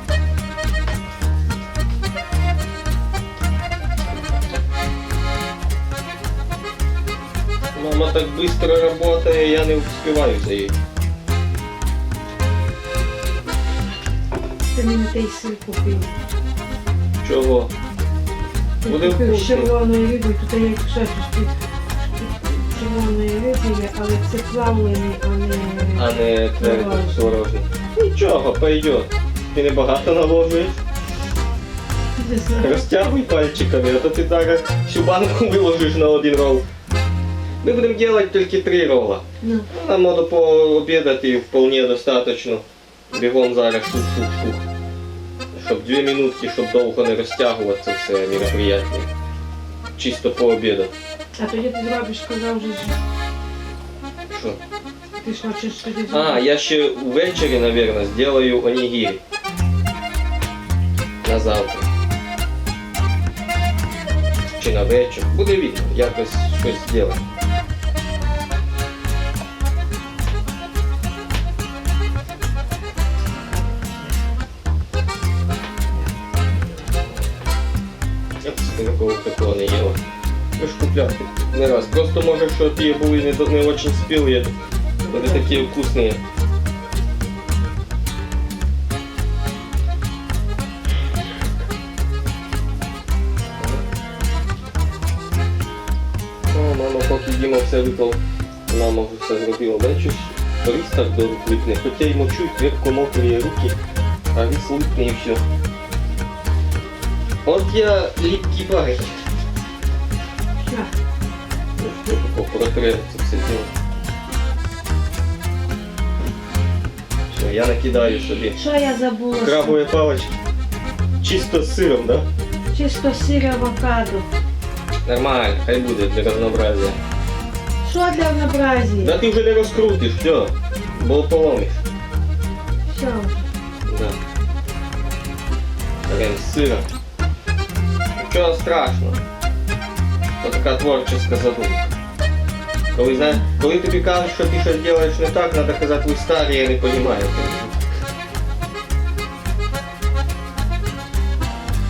Мама так быстро работает, я не успеваю за їй. Ти мені той сир купив. Чого? Ти Буде купив з вкусно. червоною рибою, тут є кусочки червоної риби, є, але це плавлений, а не... А не твердо Творожний. творожний. Нічого, пойдет. Ти не багато. Не знаю. Розтягуй пальчиками, а то ти зараз всю банку виложиш на один рол. Ми будемо робити тільки три рола. Ну, Нам треба пообідати вполне достаточно. Бігом зараз шух-шух-шух. Щоб дві минутки, щоб довго не розтягуватися все мероприятие. Чисто пообідати. а тоді ти зробиш, сказав же, ж, Що? ти ж хочеш тоді А, я ще ввечері, наверное, сделаю онігірі. На завтра. Чи на вечір. Буде видно, якось щось зробимо. Не їла. Ви ж купляти не раз. Просто може, що ті були не, не очень спілі, вони такі вкусні. Мама, поки Діма все випав, мама все зробила. Бачиш, рис так до рук липне. Хоча й мочуть, крепко мокрі руки, а рис липне і все. От я липкий барик. Що? Що такого протре це все діло. Все, я накидаю собі. Що я забула? Крабові палички. Чисто з сиром, да? Чисто сир авокадо. Нормально, хай буде для разнообразия. Що для однообразія? Да ти вже не розкрутиш, все. Бо поломиш. Вже? Да. З сиром. Нічого страшного. така творчеська задумка. Коли знаєш, коли тобі кажуть, що ти щось робиш не так, треба казати, ви старі, я не розумію.